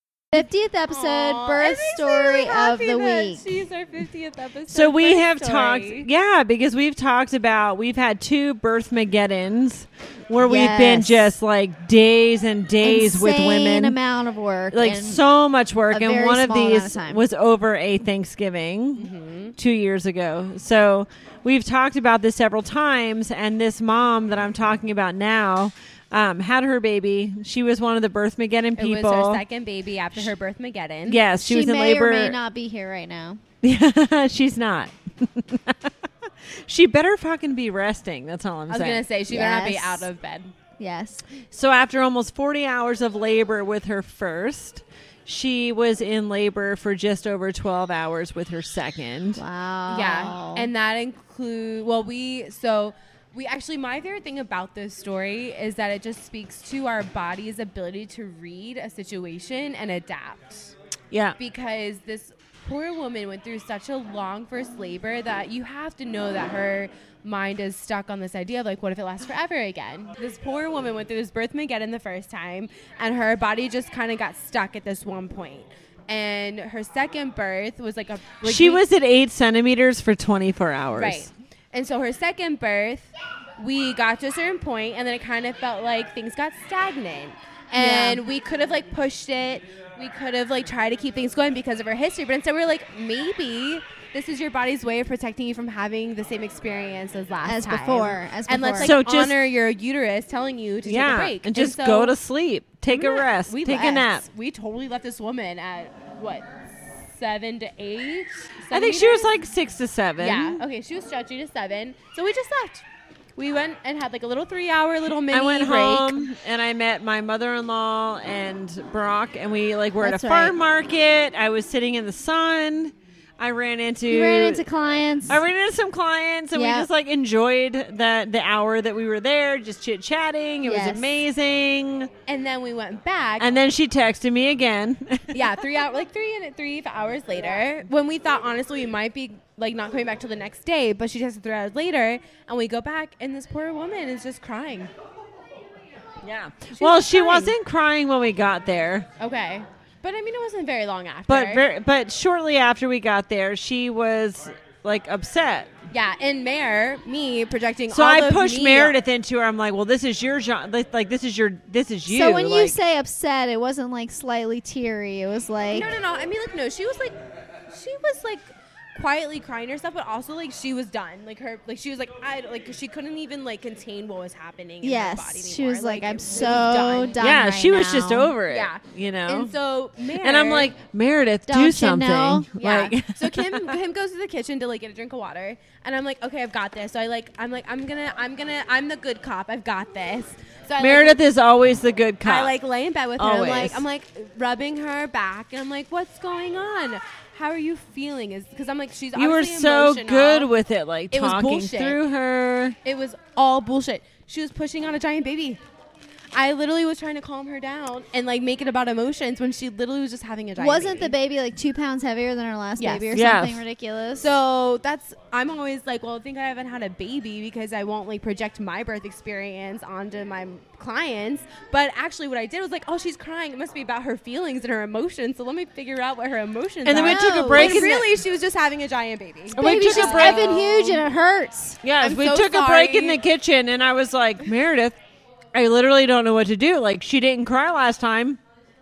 50th episode birth story of the week. She's our 50th episode. So we birth have story. talked, yeah, because we've talked about we've had two birth mageddons where we've been Yes. just like days and days with Insane women, amount of work like and so much work, a and very one of small amount of these time. Mm-hmm. was over a Thanksgiving two years ago. So we've talked about this several times, and this mom that I'm talking about now um, had her baby. She was one of the birth mageddon It was people. her second baby after her birth, Mageddon. Yes, she, she was in may labor. or may not be here right now Yeah, she's not. She better fucking be resting. That's all I'm I was saying. gonna say she better not be Yes. out of bed. Yes. So after almost 40 hours of labor with her first, she was in labor for just over 12 hours with her second. Wow. Yeah, Oh. and that include well, we so we actually my favorite thing about this story is that it just speaks to our body's ability to read a situation and adapt Yeah. because this poor woman went through such a long first labor that you have to know that her mind is stuck on this idea of like what if it lasts forever again this poor woman went through this birth mageddon the first time and her body just kind of got stuck at this one point and her second birth was like a like she we- was at 8 centimeters for 24 hours. Right. And so her second birth, we got to a certain point, and then it kind of felt like things got stagnant. And we could have like pushed it. We could have like tried to keep things going because of her history. But instead, we are like, maybe this is your body's way of protecting you from having the same experience as last As time. before, as And let's like before. So just- honor your uterus telling you to take a Yeah. break And just so go to sleep. Take a we- rest. we Take a left. nap. We totally left this woman at what seven to eight. I think she was centimeters? like 6 to 7. Yeah. Okay. She was stretching to seven, so we just left. We went and had like a little three-hour little mini I went break. home and I met my mother-in-law and Brock, and we like were That's at a right. farm market. I was sitting in the sun. I ran into you ran into clients. I ran into some clients, and Yeah. we just like enjoyed the the hour that we were there, just chit chatting. It Yes. was amazing. and then we went back. And then she texted me again. yeah, three hour like three and three hours later, when we thought honestly we might be like not coming back till the next day, but she texted three hours later, and we go back, and this poor woman is just crying. yeah. well, was she crying. wasn't crying when we got there, Okay, but I mean it wasn't very long after. but ver- but shortly after we got there, she was like upset. yeah, and Mayor, me projecting. So all I of pushed me- Meredith into her. I'm like, well, this is your genre. Like, like, this is your this is you. so when you like- say upset, it wasn't like slightly teary. It was like No, no, no. I mean, like, no. She was like, she was like quietly crying herself, but also like she was done. Like her, like she was like, I like 'cause she couldn't even like contain what was happening. In her body yes, she anymore. was like, it "I'm was so done." done." yeah, right she was just now." over it. Yeah, you know. And so, Mare, And I'm like, Meredith, Don't do you something. know? Yeah. Like, so Kim Kim goes to the kitchen to like get a drink of water, and I'm like, okay, I've got this. So I like, I'm like, I'm gonna, I'm gonna, I'm the good cop. I've got this. So I, like, Meredith is always the good cop. I like lay in bed with her. I'm Always. like I'm like rubbing her back, and I'm like, "What's going on? How are you feeling?" Is because I'm like she's you were obviously so emotional. good with it, like It was talking bullshit. through her. It was all bullshit. She was pushing on a giant baby. I literally was trying to calm her down and like make it about emotions when she literally was just having a giant. Wasn't the baby. baby like two pounds heavier than her last Yes. baby or Yes. something ridiculous? so that's I'm always like, well, I think I haven't had a baby because I won't like project my birth experience onto my clients. But actually, what I did was like, oh, she's crying. It must be about her feelings and her emotions. So let me figure out what her emotions. And then are. we No, took a like, break. Like, and the- really, she was just having a giant baby. we baby's took a just break. effing huge and it hurts. Yes, I'm we so took a break in sorry. the kitchen, and I was like, Meredith, I literally don't know what to do. Like, she didn't cry last time.